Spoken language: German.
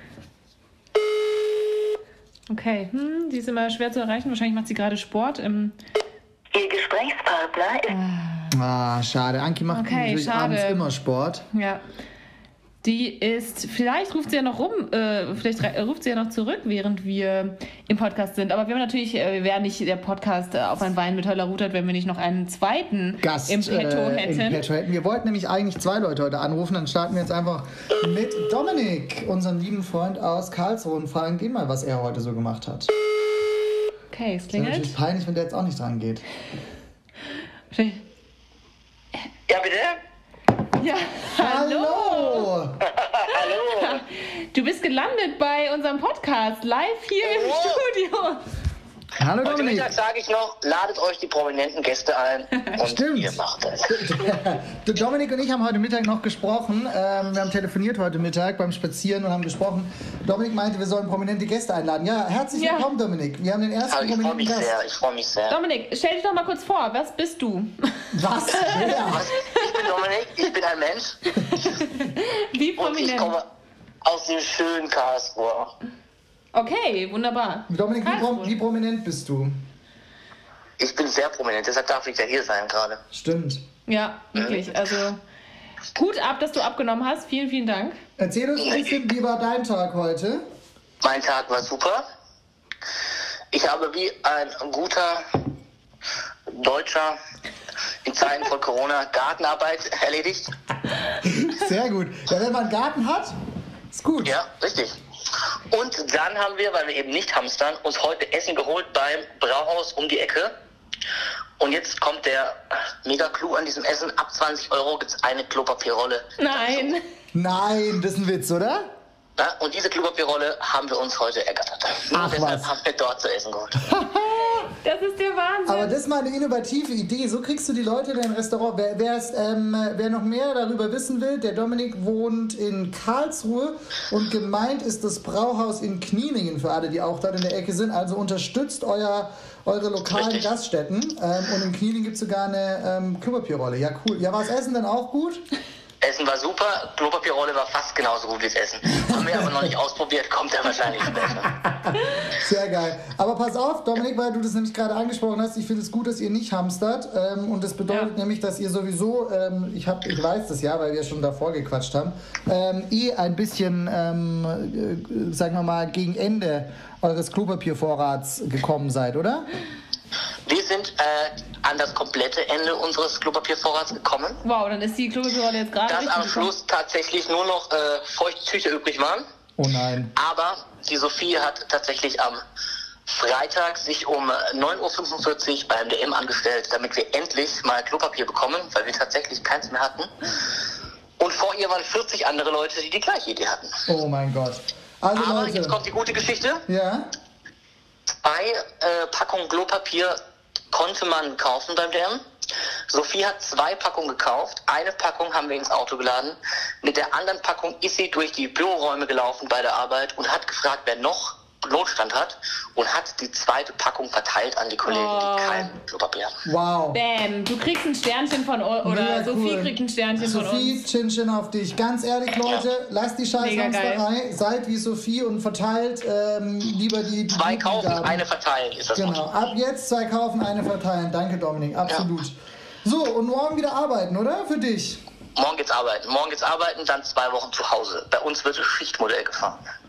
Okay, hm, die ist immer schwer zu erreichen. Wahrscheinlich macht sie gerade Sport. Im Ihr Gesprächspartner ist Ah, schade. Anki macht Okay, natürlich schade. abends immer Sport. ja. Die ist, vielleicht ruft sie ja noch rum, äh, vielleicht re- ruft sie ja noch zurück, während wir im Podcast sind. Aber wir haben natürlich, äh, wir wären nicht der Podcast äh, auf ein Wein mit Höller Rutert, wenn wir nicht noch einen zweiten Gast im Petto äh, hätten. im Petto hätten. Wir wollten nämlich eigentlich zwei Leute heute anrufen. Dann starten wir jetzt einfach mit Dominik, unserem lieben Freund aus Karlsruhe, und fragen den mal, was er heute so gemacht hat. okay, es Wäre klingelt. natürlich peinlich, wenn der jetzt auch nicht dran geht. Wahrscheinlich- Ja, bitte? Ja, hallo. Hallo! Hallo. Du bist gelandet bei unserem Podcast live hier im Hallo. Studio. Hallo Heute Dominik. Mittag sage Also, ich noch, ladet euch die prominenten Gäste ein und Stimmt. ihr macht es. Du, Dominik und ich haben heute Mittag noch gesprochen. Ähm, wir haben telefoniert heute Mittag beim Spazieren und haben gesprochen. Dominik meinte, wir sollen prominente Gäste einladen. Ja, herzlich Ja. willkommen, Dominik. Wir haben den ersten Aber Also, ich freue prominenten mich Gast. sehr, ich freue mich sehr. Dominik, stell dich doch mal kurz vor, was bist du? Was? Wer? Was? Ich bin Dominik, ich bin ein Mensch Wie und ich prominent. komme aus dem schönen Karlsruhe. Okay, wunderbar. Dominik, wie, Karlsruhe. prom wie prominent bist du? Ich bin sehr prominent, deshalb darf ich ja hier sein gerade. Stimmt. Ja, wirklich. Äh, Also gut ab, dass du abgenommen hast. Vielen, vielen Dank. Erzähl uns ein bisschen, wie war dein Tag heute? Mein Tag war super. Ich habe wie ein guter Deutscher in Zeiten von Corona Gartenarbeit erledigt. Sehr gut. Ja, wenn man einen Garten hat, ist gut. Ja, richtig. Und dann haben wir, weil wir eben nicht hamstern, uns heute Essen geholt beim Brauhaus um die Ecke. Und jetzt kommt der Mega-Clou an diesem Essen. Ab 20 Euro gibt es eine Klopapierrolle. Nein. Nein, das ist ein Witz, oder? Ja, und diese Klopapierrolle haben wir uns heute ergattert. Nur Ach, deshalb was. haben wir dort zu essen geholt. Das ist der Wahnsinn. Aber das ist mal eine innovative Idee. So kriegst du die Leute in dein Restaurant. Wer, wer, ist, ähm, wer noch mehr darüber wissen will, der Dominik wohnt in Karlsruhe und gemeint ist das Brauhaus in Knieningen für alle, die auch dort in der Ecke sind. Also unterstützt euer, eure lokalen Richtig. Gaststätten. Ähm, und in Knieningen gibt es sogar eine ähm, Klopapierrolle. Ja, cool. Ja, war das Essen dann auch gut? Essen war super, Klopapierrolle war fast genauso gut wie das Essen. Haben wir aber noch nicht ausprobiert, kommt ja wahrscheinlich später. Sehr geil. Aber pass auf, Dominik, weil du das nämlich gerade angesprochen hast, ich finde es gut, dass ihr nicht hamstert. Ähm, und das bedeutet Ja. nämlich, dass ihr sowieso, ähm, ich, hab, ich weiß das ja, weil wir schon davor gequatscht haben, ähm, eh ein bisschen, ähm, äh, sagen wir mal, gegen Ende eures Klopapiervorrats gekommen seid, oder? Wir sind äh, an das komplette Ende unseres Klopapiervorrats gekommen. Wow, dann ist die Klobürgerrolle jetzt gerade dass richtig am gekommen. Schluss tatsächlich nur noch äh, feuchte Tücher übrig waren. Oh nein. Aber die Sophie hat tatsächlich am Freitag sich um äh, 9.45 Uhr beim DM angestellt, damit wir endlich mal Klopapier bekommen, weil wir tatsächlich keins mehr hatten. Und vor ihr waren 40 andere Leute, die die gleiche Idee hatten. Oh mein Gott. Also Aber Leute. jetzt kommt die gute Geschichte. ja? Zwei äh, Packungen Klopapier konnte man kaufen beim DM. Sophie hat zwei Packungen gekauft. Eine Packung haben wir ins Auto geladen. Mit der anderen Packung ist sie durch die Büroräume gelaufen bei der Arbeit und hat gefragt, wer noch Notstand hat und hat die zweite Packung verteilt an die Kollegen, Oh. die kein Klopapier haben. Wow. Bam, du kriegst ein Sternchen von uns. Oder Mega Sophie cool. kriegt ein Sternchen von Sophie, uns. Chin Chin auf dich. Ganz ehrlich, Leute, lasst die scheiß Mega Hamsterei. Seid wie Sophie und verteilt ähm, lieber die, die Zwei guten kaufen, Gaben. eine verteilen ist das Genau. Motto. Ab jetzt zwei kaufen, eine verteilen. Danke, Dominik. Absolut. So, und morgen wieder arbeiten, oder? Für dich. Morgen geht's arbeiten. Morgen geht's arbeiten, dann zwei Wochen zu Hause. Bei uns wird das Schichtmodell gefahren.